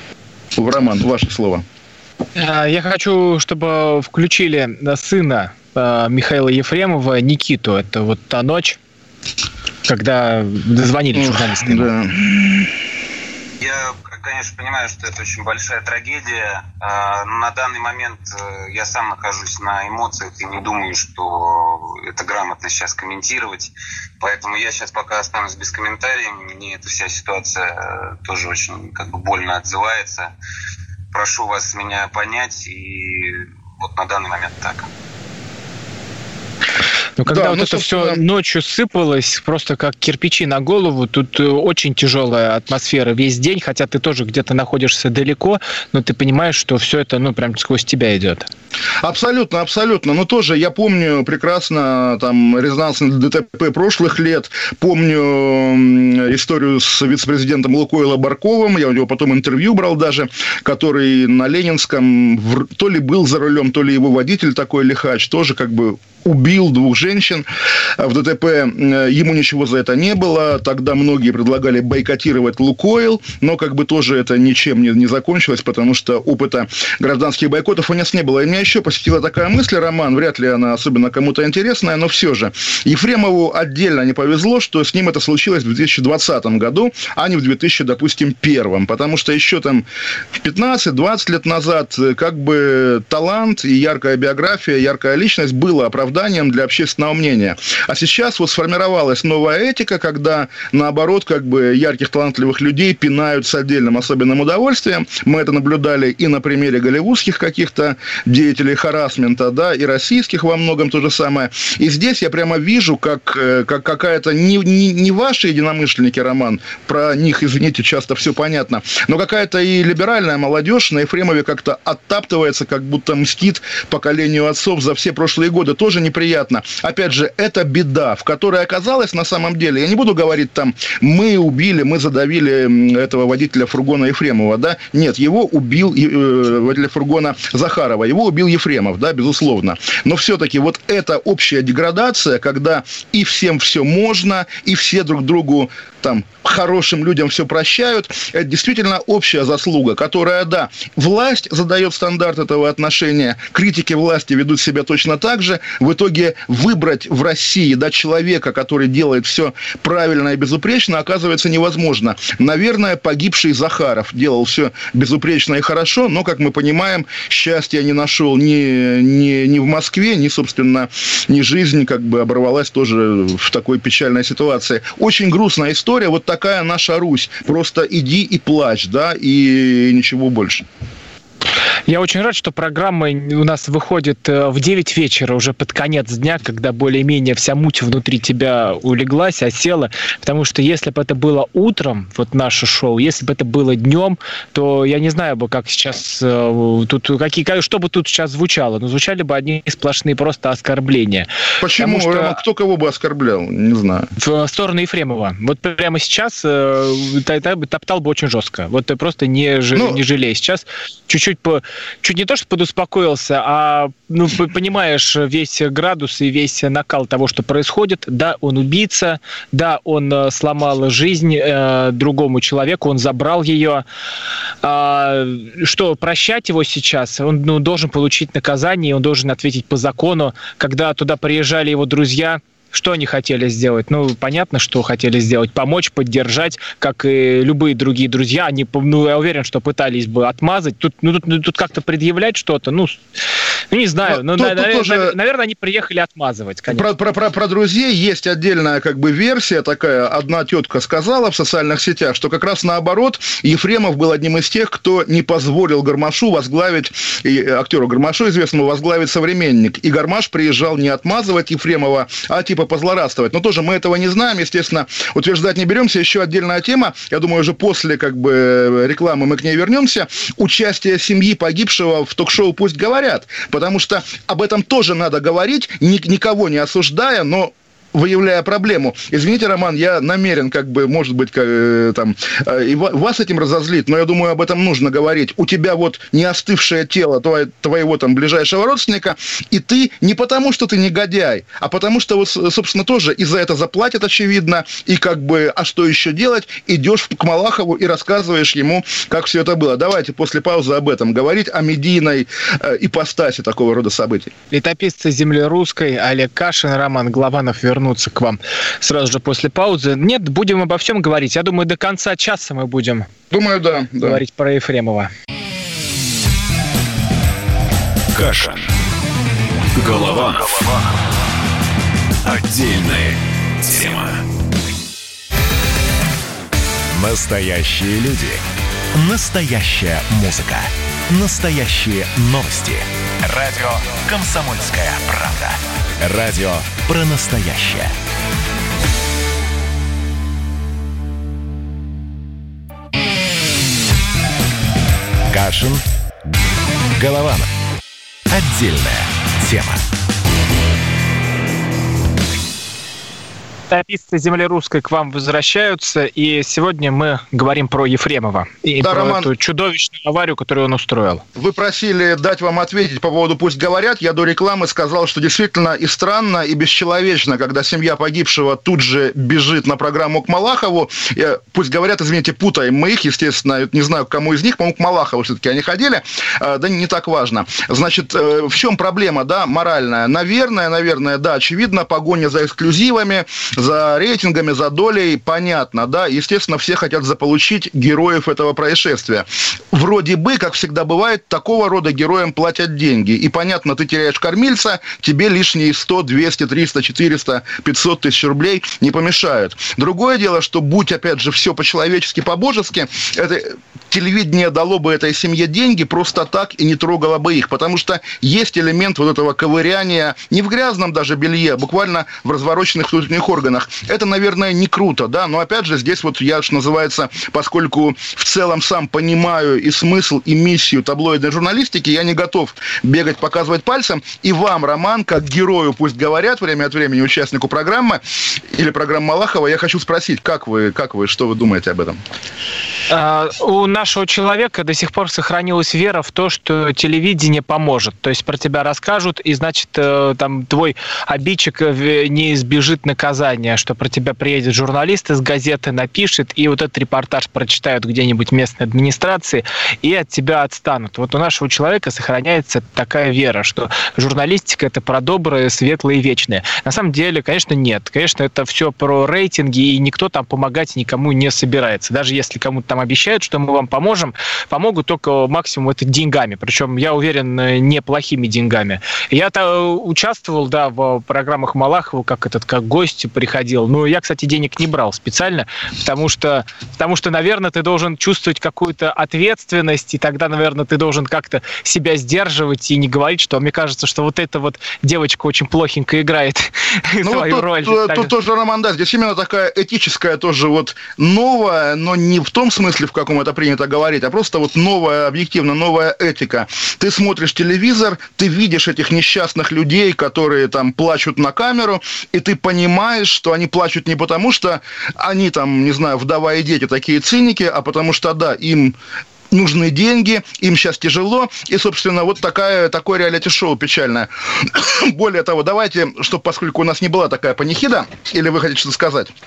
Роман, ваши слова. А, я хочу, чтобы включили сына а, Михаила Ефремова, Никиту. Это вот та ночь, когда дозвонили журналисты. Да. Я, конечно, понимаю, что это очень большая трагедия. А, на данный момент э, я сам нахожусь на эмоциях и не думаю, что это грамотно сейчас комментировать. Поэтому я сейчас пока останусь без комментариев. Мне эта вся ситуация э, тоже очень как бы больно отзывается. Прошу вас меня понять. И вот на данный момент так. Но когда да, вот ну, это собственно... все ночью сыпалось, просто как кирпичи на голову, тут э, очень тяжелая атмосфера весь день, хотя ты тоже где-то находишься далеко, но ты понимаешь, что все это, ну, прям сквозь тебя идет. Абсолютно, абсолютно. Но тоже я помню прекрасно там резонансный ДТП прошлых лет, помню историю с вице-президентом Лукойла Барковым, я у него потом интервью брал даже, который на Ленинском то ли был за рулем, то ли его водитель такой лихач, тоже как бы убил двух женщин в ДТП. Ему ничего за это не было. Тогда многие предлагали бойкотировать Лукойл, но как бы тоже это ничем не, не закончилось, потому что опыта гражданских бойкотов у нас не было. И меня еще посетила такая мысль, Роман, вряд ли она особенно кому-то интересная, но все же. Ефремову отдельно не повезло, что с ним это случилось в 2020 году, а не в 2000, допустим, первом, потому что еще там 15-20 лет назад как бы талант и яркая биография, яркая личность было оправдано оправданием для общественного мнения. А сейчас вот сформировалась новая этика, когда, наоборот, как бы ярких, талантливых людей пинают с отдельным особенным удовольствием. Мы это наблюдали и на примере голливудских каких-то деятелей харасмента, да, и российских во многом то же самое. И здесь я прямо вижу, как, э, как какая-то не, не, не ваши единомышленники, Роман, про них, извините, часто все понятно, но какая-то и либеральная молодежь на Ефремове как-то оттаптывается, как будто мстит поколению отцов за все прошлые годы. Тоже неприятно. Опять же, это беда, в которой оказалась на самом деле, я не буду говорить там, мы убили, мы задавили этого водителя фургона Ефремова, да, нет, его убил э, водителя фургона Захарова, его убил Ефремов, да, безусловно. Но все-таки вот эта общая деградация, когда и всем все можно, и все друг другу там хорошим людям все прощают, это действительно общая заслуга, которая, да, власть задает стандарт этого отношения, критики власти ведут себя точно так же, в итоге выбрать в России, да, человека, который делает все правильно и безупречно, оказывается невозможно. Наверное, погибший Захаров делал все безупречно и хорошо, но, как мы понимаем, счастья не нашел ни, ни, ни в Москве, ни, собственно, ни жизнь как бы оборвалась тоже в такой печальной ситуации. Очень грустная история, вот такая наша Русь. Просто иди и плачь, да, и ничего больше. Я очень рад, что программа у нас выходит э, в 9 вечера, уже под конец дня, когда более-менее вся муть внутри тебя улеглась, осела. Потому что если бы это было утром, вот наше шоу, если бы это было днем, то я не знаю бы, как сейчас э, тут какие, что бы тут сейчас звучало. Но звучали бы одни сплошные просто оскорбления. Почему? Потому что... Кто кого бы оскорблял? Не знаю. В сторону Ефремова. Вот прямо сейчас э, топтал бы очень жестко. Вот ты просто не, ну... не жалей. Сейчас чуть-чуть по чуть не то, что подуспокоился, а ну, понимаешь весь градус и весь накал того, что происходит. Да, он убийца, да, он э, сломал жизнь э, другому человеку, он забрал ее. А, что, прощать его сейчас? Он ну, должен получить наказание, он должен ответить по закону. Когда туда приезжали его друзья, Что они хотели сделать? Ну, понятно, что хотели сделать. Помочь, поддержать, как и любые другие друзья. Они, ну, я уверен, что пытались бы отмазать. Тут, ну, тут, ну, тут как-то предъявлять что-то, ну, ну, не знаю. Но, ну, тут, на, тут тоже... Наверное, они приехали отмазывать, конечно. Про, про, про, про друзей есть отдельная как бы версия такая. Одна тетка сказала в социальных сетях, что как раз наоборот, Ефремов был одним из тех, кто не позволил Гармашу возглавить, и актеру Гармашу известному, возглавить современник. И Гармаш приезжал не отмазывать Ефремова, а типа позлорадствовать. Но тоже мы этого не знаем, естественно, утверждать не беремся. Еще отдельная тема, я думаю, уже после как бы рекламы мы к ней вернемся. Участие семьи погибшего в ток-шоу «Пусть говорят», потому что об этом тоже надо говорить, никого не осуждая, но выявляя проблему. Извините, Роман, я намерен, как бы, может быть, как, э, там, э, и вас этим разозлить, но я думаю, об этом нужно говорить. У тебя вот не остывшее тело твоего, там ближайшего родственника, и ты не потому, что ты негодяй, а потому, что, вот, собственно, тоже и за это заплатят, очевидно, и как бы, а что еще делать, идешь к Малахову и рассказываешь ему, как все это было. Давайте после паузы об этом говорить, о медийной э, ипостаси такого рода событий. Летописцы земли русской Олег Кашин, Роман Главанов вернулся вернуться к вам сразу же после паузы. Нет, будем обо всем говорить. Я думаю, до конца часа мы будем думаю, да, да. говорить про Ефремова. Каша. Голова. Голова. Отдельная тема. Настоящие люди. Настоящая музыка. Настоящие новости. Радио «Комсомольская правда». Радио про настоящее. Кашин. Голованов. Отдельная тема. Летописцы земли русской к вам возвращаются, и сегодня мы говорим про Ефремова и да, про Роман, эту чудовищную аварию, которую он устроил. Вы просили дать вам ответить по поводу «Пусть говорят». Я до рекламы сказал, что действительно и странно, и бесчеловечно, когда семья погибшего тут же бежит на программу к Малахову. Я, «Пусть говорят», извините, путаем мы их, естественно, не знаю, к кому из них, по-моему, к Малахову все-таки они ходили. А, да не так важно. Значит, э, в чем проблема, да, моральная? Наверное, наверное, да, очевидно, погоня за эксклюзивами, за рейтингами, за долей, понятно, да, естественно, все хотят заполучить героев этого происшествия. Вроде бы, как всегда бывает, такого рода героям платят деньги. И понятно, ты теряешь кормильца, тебе лишние 100, 200, 300, 400, 500 тысяч рублей не помешают. Другое дело, что будь, опять же, все по-человечески, по-божески, это телевидение дало бы этой семье деньги просто так и не трогало бы их, потому что есть элемент вот этого ковыряния не в грязном даже белье, а буквально в развороченных внутренних органах органах. Это, наверное, не круто, да, но опять же здесь вот я, что называется, поскольку в целом сам понимаю и смысл, и миссию таблоидной журналистики, я не готов бегать, показывать пальцем. И вам, Роман, как герою, пусть говорят время от времени участнику программы или программы Малахова, я хочу спросить, как вы, как вы, что вы думаете об этом? А, у нашего человека до сих пор сохранилась вера в то, что телевидение поможет. То есть про тебя расскажут, и значит, э, там твой обидчик э, не избежит наказания ожидание, что про тебя приедет журналист из газеты, напишет, и вот этот репортаж прочитают где-нибудь местной администрации, и от тебя отстанут. Вот у нашего человека сохраняется такая вера, что журналистика это про доброе, светлое и вечное. На самом деле, конечно, нет. Конечно, это все про рейтинги, и никто там помогать никому не собирается. Даже если кому-то там обещают, что мы вам поможем, помогут только максимум это деньгами. Причем, я уверен, неплохими деньгами. Я-то участвовал, да, в программах Малахова, как этот, как гость, приходил. Но я, кстати, денег не брал специально, потому что, потому что, наверное, ты должен чувствовать какую-то ответственность, и тогда, наверное, ты должен как-то себя сдерживать и не говорить, что мне кажется, что вот эта вот девочка очень плохенько играет ну, свою тут, роль. Тут, тут тоже, Роман, да, здесь именно такая этическая тоже вот новая, но не в том смысле, в каком это принято говорить, а просто вот новая, объективно новая этика. Ты смотришь телевизор, ты видишь этих несчастных людей, которые там плачут на камеру, и ты понимаешь, что они плачут не потому, что они там, не знаю, вдова и дети такие циники, а потому что, да, им нужны деньги, им сейчас тяжело, и, собственно, вот такая, такое реалити-шоу печальное. Более того, давайте, чтобы, поскольку у нас не была такая панихида, или вы хотите что-то сказать?